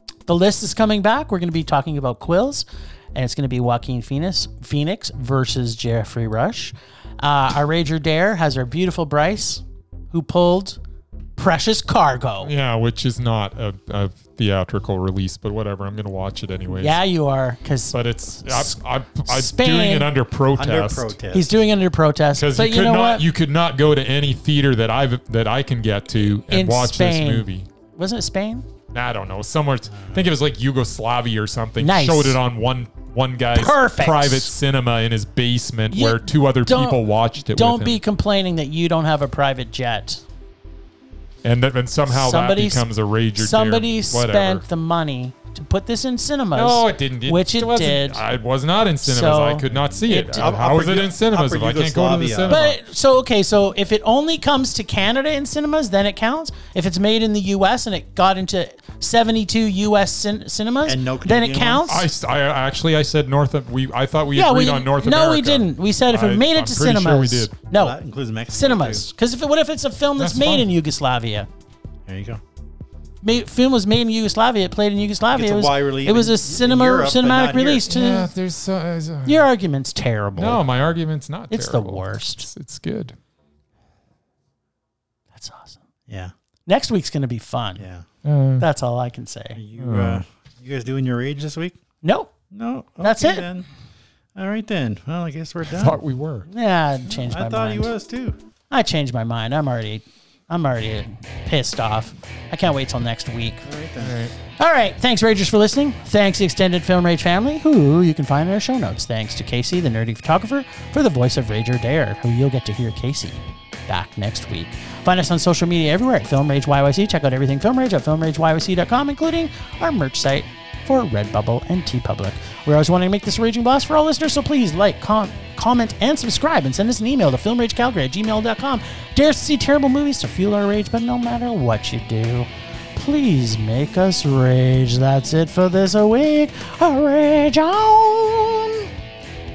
the list is coming back. We're going to be talking about quills, and it's going to be Joaquin Phoenix Phoenix versus Jeffrey Rush. Uh, our Rager Dare has our beautiful Bryce, who pulled Precious Cargo. Yeah, Yeah, which is not a, a theatrical release, but whatever. I'm going to watch it anyways. you are, because But it's I, I, I'm doing Spain- it under protest. Under protest. he's doing it under protest. because But you you, could know not what? you could not go to any theater that I've that I can get to and In watch Spain. this movie. Wasn't it Spain? I don't know somewhere. I think it was like Yugoslavia or something. Nice. Showed it on one one guy's Perfect. private cinema in his basement You where two other don't- people watched it. Don't with be him. complaining that you don't have a private jet. and then and somehow Somebody that becomes a rager. Somebody whatever. spent the money to put this in cinemas. No, it didn't. which it wasn't- did. I was not in cinemas. So- I could not see It it. did. How- How Upper is it Yu- in cinemas if Upper I can't go to the Yugoslavia. cinema? but so okay, so if it only comes to Canada in cinemas, then it counts. If it's made in the U.S. and it got into 72 U.S. Cin- cinemas, And no then it Canadian counts. I, s- I- actually I said North. Of, we I thought we yeah, agreed we on North no, America. we didn't. We said if I- it made it I'm to pretty cinemas, sure we did. no That includes Mexico. Oh, cinemas. Because if it, what if it's a film that's, That's made fine. in Yugoslavia? too. There you go. made, film was made in Yugoslavia. It played in Yugoslavia. It's a It was, wide release it was in- a in cinema Europe, but cinematic not here. release. To Yeah, there's so. Uh, so- your argument's terrible. no, my argument's not. It's the terrible. worst. It's, it's good. that's awesome. Yeah. Next week's gonna be fun. Yeah. Uh, That's all I can Are say. you, uh, you guys doing your age this week? Nope. No. Okay, That's it. Then. All right then. Well, I guess we're done. thought we were. Yeah, I changed my I thought mind. he was too. I changed my mind. I'm already, I'm already pissed off. I can't wait till next week. All right then. All right. Thanks, Ragers, for listening. Thanks, Extended Film Rage family, who you can find in our show notes. Thanks to Casey, the nerdy photographer, for the voice of Rager Dare, who you'll get to hear Casey back next week. Find us on social media everywhere at Film Rage YYC. Check out everything Film Rage at filmrageyyc.com, including our merch site for Redbubble and TeePublic. We're always wanting to make this a raging blast for all listeners, so please like, com- comment, and subscribe, and send us an email to filmragecalgary at gmail.com. Dare us to see terrible movies to fuel our rage, but no matter what you do, please make us rage. That's it for this week. Rage on!